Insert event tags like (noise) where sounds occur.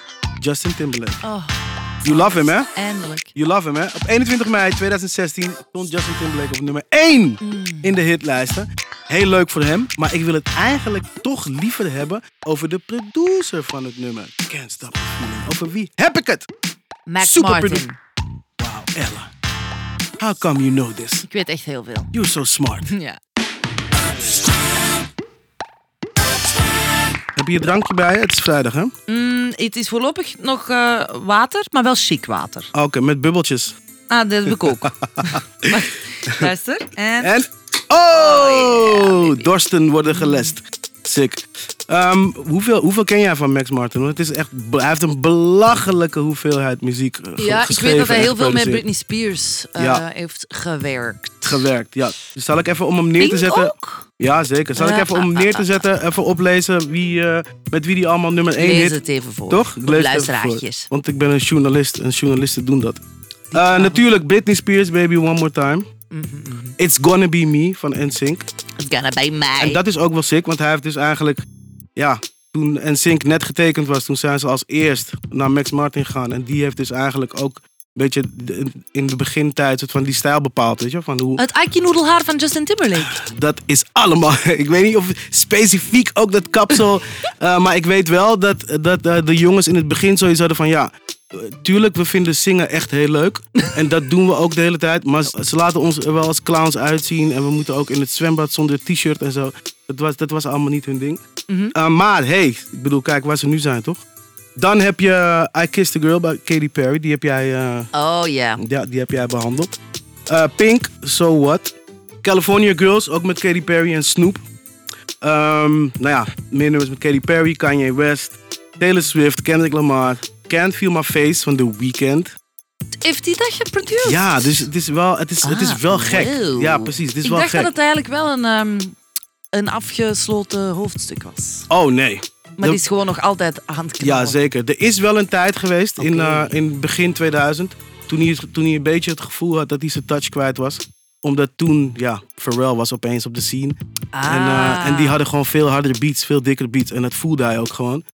Justin Timberlake. Oh, You love him, hè? eindelijk. You love him, hè? Op 21 mei 2016 stond Justin Timberlake op nummer 1 in de hitlijsten. Heel leuk voor hem, maar ik wil het eigenlijk toch liever hebben over de producer van het nummer. Can't stop the feeling. Over wie heb ik het? Mac Super Martin. producer. Wauw, Ella. How come you know this? Ik weet echt heel veel. (laughs) You're so smart. Ja. Heb je je drankje bij je? Het is vrijdag, hè? Oké, Mm, het is voorlopig nog eh, water, maar wel chic water. met bubbeltjes. Ah, dat heb (laughs) ik ook. Wacht, Luister. En... En... Oh! Dorsten worden gelest. Sick. Ehm, hoeveel, hoeveel ken jij van Max Martin? Want het is echt, be- hij heeft een belachelijke hoeveelheid muziek eh, ge- Ja, ik geschreven weet dat hij en heel veel met geproduceerd. Britney Spears eh, Ja. heeft gewerkt. Gewerkt, ja. Dus zal ik even om hem neer Pink te zetten... ook? Ja, zeker. Zal ik Ah, even om hem ah, neer ah, te zetten, even oplezen wie, eh, met wie die allemaal nummer 1 Lees hit... het even voor. Toch? Ik Voor lees het even Luisteraartjes. voor, Want ik ben een journalist en journalisten doen dat. Eh, natuurlijk, Britney Spears, Baby One More Time. Mhm, It's Gonna Be Me van NSYNC. It's gonna be mij. En dat is ook wel sick, want hij heeft dus eigenlijk... Ja, toen NSYNC net getekend was, toen zijn ze als eerst naar Max Martin gegaan. En die heeft dus eigenlijk ook een beetje de- in de begintijd het van die stijl bepaald. Weet je? Van hoe, Het Aki-noedelhaar van Justin Timberlake. dat is allemaal. (laughs) Ik weet niet of specifiek ook dat kapsel. eh, maar ik weet wel dat, dat eh, de jongens in het begin zoiets hadden van ja. eh, Tuurlijk, we vinden zingen echt heel leuk. En dat doen we ook de hele tijd. Maar ze ze laten ons er wel als clowns uitzien. En we moeten ook in het zwembad zonder t-shirt en zo. Dat was, dat was allemaal niet hun ding. Eh, maar hey, ik bedoel, kijk waar ze nu zijn, toch? Dan heb je I Kissed a Girl bij Katy Perry. Die heb jij eh, Oh ja. ja, die heb jij behandeld. Eh, Pink, So What. California Girls, ook met Katy Perry en Snoop. Ehm, nou ja, meer nummers met Katy Perry, Kanye West, Taylor Swift, Kendrick Lamar. Can't Feel My Face van The Weeknd. Heeft hij dat geproduceerd? Ja, dus het is wel, het is, het is Ah, wel gek. wow. Ja, precies. Het is ik wel dacht gek. dat het eigenlijk wel een, ehm, een afgesloten hoofdstuk was. Oh nee. Maar De- het is gewoon nog altijd handknallen. Ja, zeker. Er is wel een tijd geweest in, Oh. Oké. eh, in begin 2000. Toen hij, toen hij een beetje het gevoel had dat hij zijn touch kwijt was. Omdat toen, ja, Pharrell was opeens op de scene. Ah. En, eh, en die hadden gewoon veel hardere beats, veel dikkere beats. En dat voelde hij ook gewoon.